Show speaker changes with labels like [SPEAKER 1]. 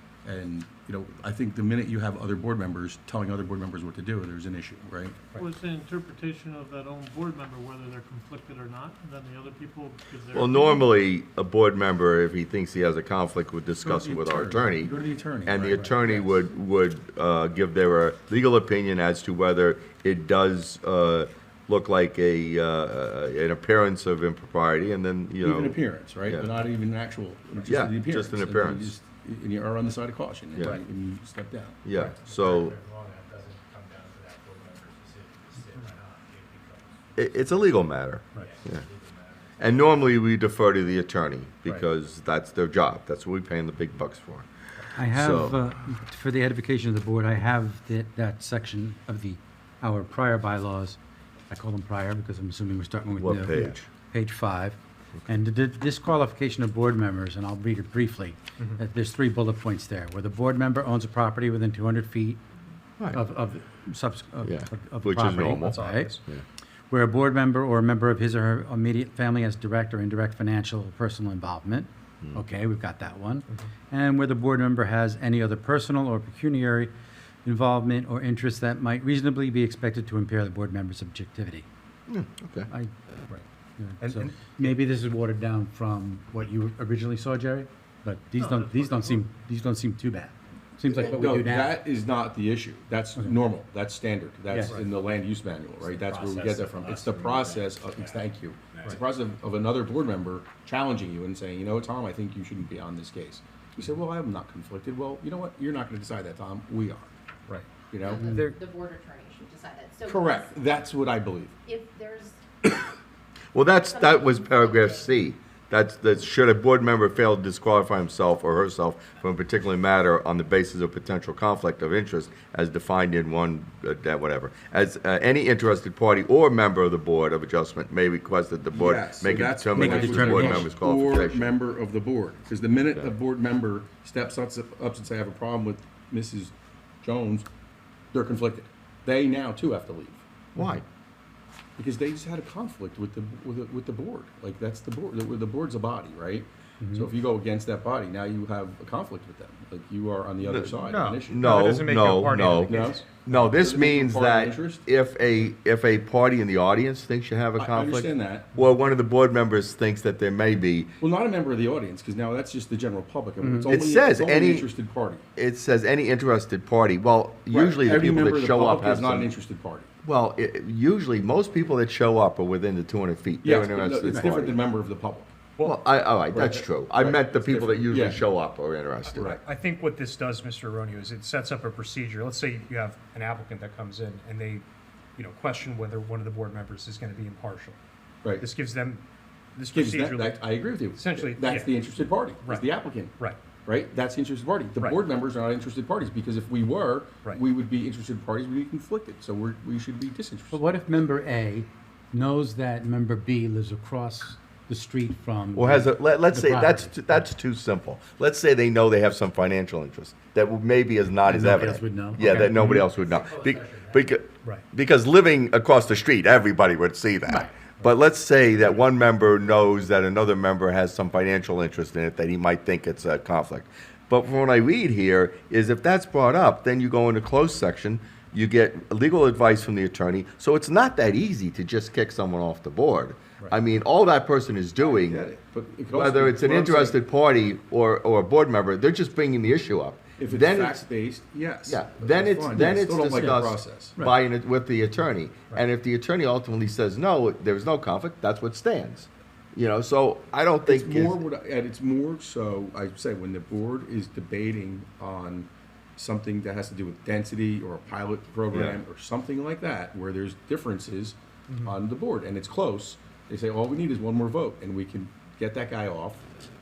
[SPEAKER 1] And, you know, I think the minute you have other board members telling other board members what to do, there's an issue, right?
[SPEAKER 2] Well, it's an interpretation of that own board member, whether they're conflicted or not, and then the other people, because they're.
[SPEAKER 3] Well, normally, a board member, if he thinks he has a conflict, would discuss it with our attorney.
[SPEAKER 1] Go to the attorney.
[SPEAKER 3] And the
[SPEAKER 1] right.
[SPEAKER 3] attorney would, would uh, give their uh, legal opinion as to whether it does uh, look like a, uh, an appearance of impropriety, and then, you know.
[SPEAKER 1] Even appearance, right?
[SPEAKER 3] yeah.
[SPEAKER 1] But not even an actual, just the
[SPEAKER 3] Yeah,
[SPEAKER 1] appearance.
[SPEAKER 3] just an
[SPEAKER 1] And you
[SPEAKER 3] appearance.
[SPEAKER 1] just- And you are on the side of caution, and
[SPEAKER 3] Yeah.
[SPEAKER 1] and you step down.
[SPEAKER 3] Yeah, so
[SPEAKER 4] Law that doesn't come down to that board member's decision to sit or not, it becomes,
[SPEAKER 3] it, it's a legal matter.
[SPEAKER 4] yeah, it doesn't matter.
[SPEAKER 3] And normally, we defer to the attorney, because that's their job, that's what we pay them the big bucks for.
[SPEAKER 5] I have, uh, for the edification of the board, I have that, that section of the, our prior bylaws. I call them prior because I'm assuming we're starting with new.
[SPEAKER 3] What page?
[SPEAKER 5] Page five. And the di- disqualification of board members, and I'll read it briefly.
[SPEAKER 2] Mm-hmm.
[SPEAKER 5] Uh, There's three bullet points there, where the board member owns a property within 200 feet of, of subs, of
[SPEAKER 3] Yeah,
[SPEAKER 5] of- of
[SPEAKER 3] which is
[SPEAKER 5] property,
[SPEAKER 3] normal. That's
[SPEAKER 5] right?
[SPEAKER 3] obvious, yeah.
[SPEAKER 5] Where a board member or a member of his or her immediate family has direct or indirect financial or personal involvement.
[SPEAKER 3] Hmm. Mm.
[SPEAKER 5] Okay, we've got that one.
[SPEAKER 2] Mm-hmm.
[SPEAKER 5] And where the board member has any other personal or pecuniary involvement or interest that might reasonably be expected to impair the board member's objectivity.
[SPEAKER 3] Okay.
[SPEAKER 5] I, yeah,
[SPEAKER 6] And-
[SPEAKER 5] so
[SPEAKER 6] and-
[SPEAKER 5] maybe this is watered down from what you originally saw, Jerry, but these
[SPEAKER 2] No,
[SPEAKER 5] don't,
[SPEAKER 2] that's
[SPEAKER 5] these
[SPEAKER 2] what
[SPEAKER 5] don't
[SPEAKER 2] they
[SPEAKER 5] seem, these don't seem too bad. Seems like what we
[SPEAKER 1] No,
[SPEAKER 5] do now.
[SPEAKER 1] That is not the issue. That's normal. That's standard. That's
[SPEAKER 5] Yeah.
[SPEAKER 1] in the land use manual, right? That's where we get that from. It's the process of, it's- thank you. It's the process of- of another board member challenging you and saying, you know, Tom, I think you shouldn't be on this case. You said, well, I'm not conflicted. Well, you know what? You're not gonna decide that, Tom. We are,
[SPEAKER 6] Right.
[SPEAKER 1] you know?
[SPEAKER 7] The board attorney should decide that. So
[SPEAKER 1] Correct. That's what I believe.
[SPEAKER 7] If there's,
[SPEAKER 3] Well, that's, that was paragraph C. That's, that should a board member fail to disqualify himself or herself from a particular matter on the basis of potential conflict of interest as defined in one, uh, that whatever. As, uh, any interested party or member of the Board of Adjustment may request that the board
[SPEAKER 1] Yes, so
[SPEAKER 3] make a
[SPEAKER 1] that's the
[SPEAKER 3] determination of the board
[SPEAKER 1] language.
[SPEAKER 3] member's
[SPEAKER 1] Or
[SPEAKER 3] qualification.
[SPEAKER 1] member of the board, because the minute a board member steps up, up and say, I have a problem with Mrs. Jones, they're conflicted. They now too have to leave,
[SPEAKER 3] Why?
[SPEAKER 1] because they just had a conflict with the, with the, with the board, like, that's the board, the, the board's a body, right? So if you go against that body, now you have a conflict with them, like, you are on the other side of an issue.
[SPEAKER 3] No,
[SPEAKER 6] It doesn't make you a
[SPEAKER 3] no,
[SPEAKER 6] party to
[SPEAKER 3] no.
[SPEAKER 6] the case.
[SPEAKER 1] No?
[SPEAKER 3] No, this
[SPEAKER 1] Doesn't make
[SPEAKER 3] means
[SPEAKER 1] party
[SPEAKER 3] that
[SPEAKER 1] interest?
[SPEAKER 3] if a, if a party in the audience thinks you have a
[SPEAKER 1] I- I
[SPEAKER 3] conflict.
[SPEAKER 1] understand that.
[SPEAKER 3] Or one of the board members thinks that there may be,
[SPEAKER 1] Well, not a member of the audience, because now that's just the general public, and it's
[SPEAKER 3] Mm-hmm. It
[SPEAKER 1] only,
[SPEAKER 3] says
[SPEAKER 1] it's only an
[SPEAKER 3] any-
[SPEAKER 1] interested party.
[SPEAKER 3] it says any interested party, well,
[SPEAKER 1] Right.
[SPEAKER 3] usually the
[SPEAKER 1] Every
[SPEAKER 3] people
[SPEAKER 1] member
[SPEAKER 3] that
[SPEAKER 1] of the
[SPEAKER 3] show up
[SPEAKER 1] public
[SPEAKER 3] have
[SPEAKER 1] Is not an
[SPEAKER 3] some-
[SPEAKER 1] interested party.
[SPEAKER 3] Well, i usually, most people that show up are within the 200 feet.
[SPEAKER 1] Yeah,
[SPEAKER 3] They're
[SPEAKER 1] it's- no,
[SPEAKER 3] interested
[SPEAKER 1] it's
[SPEAKER 3] in
[SPEAKER 1] different
[SPEAKER 3] party.
[SPEAKER 1] than member of the public.
[SPEAKER 3] Well, I, all right, that's true. I
[SPEAKER 1] Right.
[SPEAKER 3] meant the people that
[SPEAKER 1] different.
[SPEAKER 3] usually
[SPEAKER 1] Yeah.
[SPEAKER 3] show up are interested.
[SPEAKER 1] Right.
[SPEAKER 6] I think what this does, Mr. Aronio, is it sets up a procedure. Let's say you have an applicant that comes in and they, you know, question whether one of the board members is going to be impartial.
[SPEAKER 1] Right.
[SPEAKER 6] This gives them, this
[SPEAKER 1] Gives that,
[SPEAKER 6] procedure,
[SPEAKER 1] that, I agree with you.
[SPEAKER 6] Essentially,
[SPEAKER 1] That's
[SPEAKER 6] yeah.
[SPEAKER 1] the interested party, It's
[SPEAKER 6] Right.
[SPEAKER 1] the applicant.
[SPEAKER 6] right,
[SPEAKER 1] Right? That's the interested party. The
[SPEAKER 6] Right.
[SPEAKER 1] board members are not interested parties, because if we were,
[SPEAKER 6] Right.
[SPEAKER 1] we would be interested parties, we'd be conflicted, so we're, we should be
[SPEAKER 5] But
[SPEAKER 1] disinterested.
[SPEAKER 5] what if member A knows that member B lives across the street from?
[SPEAKER 3] Well, has a, let, let's
[SPEAKER 5] the
[SPEAKER 3] say that's
[SPEAKER 5] property?
[SPEAKER 3] too, that's too simple. Let's say they know they have some financial interest that w- maybe is not
[SPEAKER 5] That
[SPEAKER 3] as
[SPEAKER 5] nobody
[SPEAKER 3] evident.
[SPEAKER 5] else would know?
[SPEAKER 3] Yeah,
[SPEAKER 5] Okay. Mm-hmm.
[SPEAKER 3] that nobody else would know. Be, because,
[SPEAKER 6] Right.
[SPEAKER 3] because living across the street, everybody would see that. But let's say that one member knows that another member has some financial interest in it that he might think it's a conflict. But from what I read here is if that's brought up, then you go into closed section. You get legal advice from the attorney. So it's not that easy to just kick someone off the board. I mean, all that person is doing
[SPEAKER 1] Get it, but it could also
[SPEAKER 3] whether
[SPEAKER 1] be-
[SPEAKER 3] it's an
[SPEAKER 1] what I'm saying-
[SPEAKER 3] interested party or, or a board member, they're just bringing the issue up.
[SPEAKER 1] If it's
[SPEAKER 3] Then it's,
[SPEAKER 1] fact-based, yes.
[SPEAKER 3] yeah,
[SPEAKER 1] But
[SPEAKER 3] then
[SPEAKER 1] that's
[SPEAKER 3] it's,
[SPEAKER 1] fine.
[SPEAKER 3] then
[SPEAKER 1] I
[SPEAKER 3] it's
[SPEAKER 1] still don't like that process.
[SPEAKER 3] discussed by, an- with the attorney. And if the attorney ultimately says, no, there's no conflict, that's what stands. You know, so I don't think.
[SPEAKER 1] It's
[SPEAKER 3] is-
[SPEAKER 1] more what, I- and it's more so, I say, when the board is debating on something that has to do with density or a pilot program or something like that, where there's differences
[SPEAKER 3] Mm-hmm.
[SPEAKER 1] on the board and it's close, they say, all we need is one more vote and we can get that guy off,